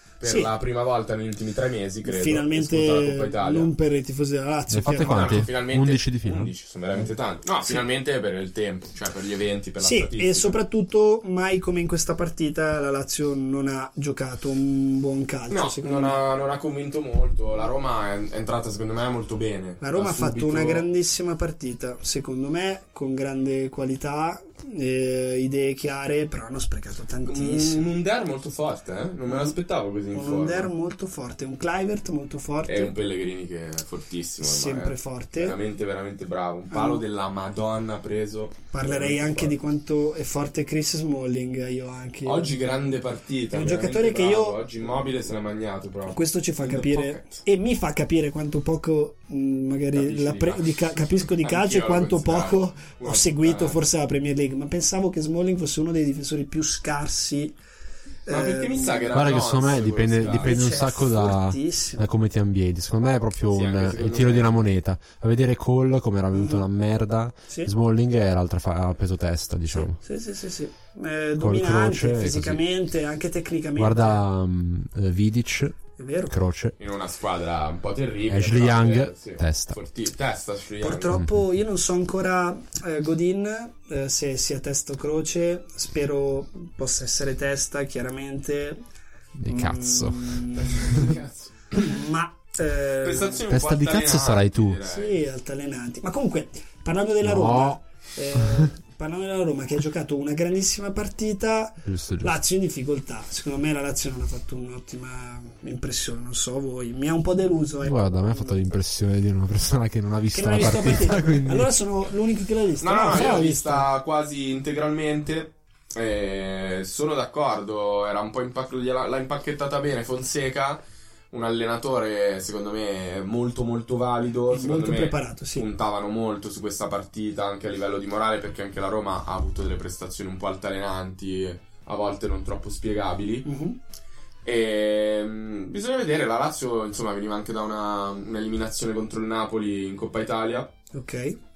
per Sì. la prima volta negli ultimi tre mesi, credo. esclusa la Coppa Finalmente Italia. non per i tifosi della Lazio. Ne fate chiaro. quanti? No, no, finalmente- 11 di fila. 11, sono veramente tanti. No, Mm. Sì. finalmente per il tempo, cioè per gli eventi, per la Sì, statistica. e soprattutto mai come in questa partita la Lazio non ha giocato un buon calcio. No, secondo non me. ha, non ha convinto molto. La Roma è è entrata, secondo me, molto bene. La Roma Da ha fatto subito- una grandissima partita, secondo me, con grande qualità, eh, idee chiare, però hanno sprecato Un, tantissimo. un Under molto forte, eh? Non me l'aspettavo così Mm, in Un forma. Under molto forte, un Clivert molto forte, E un Pellegrini che è fortissimo. ormai, sempre eh. forte. Veramente, veramente bravo. Un palo Ah. della Madonna preso. Parlerei Veramente anche forte. di quanto è forte Chris Smalling, eh, io anche. Oggi grande partita. È un veramente giocatore che bravo. io- Oggi immobile se l'ha magnato proprio. Questo ci fa In the capire pocket. e mi fa capire quanto poco mh, magari Capisci la di pre- calcio. di ca- capisco di Anch'io calcio e lo quanto pensavo. poco ho Guarda, seguito eh. forse la Premier League, ma pensavo che Smalling fosse uno dei difensori più scarsi. eh, Ma perché mi sa che era Guarda che Nonz secondo me dipende- questa. dipende un Cioè, sacco da, fortissimo. da Eh, come ti ambienti. Secondo me è proprio Sì, anche un, secondo il tiro me. di una moneta. A vedere Cole come era venuto una merda. Sì. Smalling è l'altra fa- ha peso testa, diciamo. Sì, sì, sì, sì. Eh, Col dominante croce e così. fisicamente, anche tecnicamente. Guarda mm, eh, Vidic, è vero. croce. In una squadra un po' terribile. Ashley però, Young, eh, sì. testa. Forti- testa, Ashley Young. Purtroppo Mm-hmm. io non so ancora eh, Godin eh, se sia testa o croce, spero possa essere testa chiaramente. Di cazzo. Mm, Cazzo. ma eh, Prestazioni Testa un po' di cazzo altalenanti, sarai tu. direi. sì, altalenanti. Ma comunque, parlando della No. Roma, eh, parlando della Roma che ha giocato una grandissima partita, Giusto, giusto. Lazio in difficoltà. Secondo me la Lazio non ha fatto un'ottima impressione, non so voi, mi ha un po' deluso. ecco. Guarda, a me ha fatto l'impressione di una persona che non ha visto che non la hai visto partita. la partita. Quindi... Allora sono l'unico che l'ha vista. No, no, Fra io l'ha l'ho vista quasi integralmente. eh, sono d'accordo, era un po' impac- gliela- l'ha impacchettata bene Fonseca, un allenatore secondo me molto molto valido, secondo molto me preparato, sì. puntavano molto su questa partita anche a livello di morale perché anche la Roma ha avuto delle prestazioni un po' altalenanti, a volte non troppo spiegabili. Mhm. E mm, bisogna vedere, la Lazio insomma veniva anche da una- un'eliminazione contro il Napoli in Coppa Italia. Ok.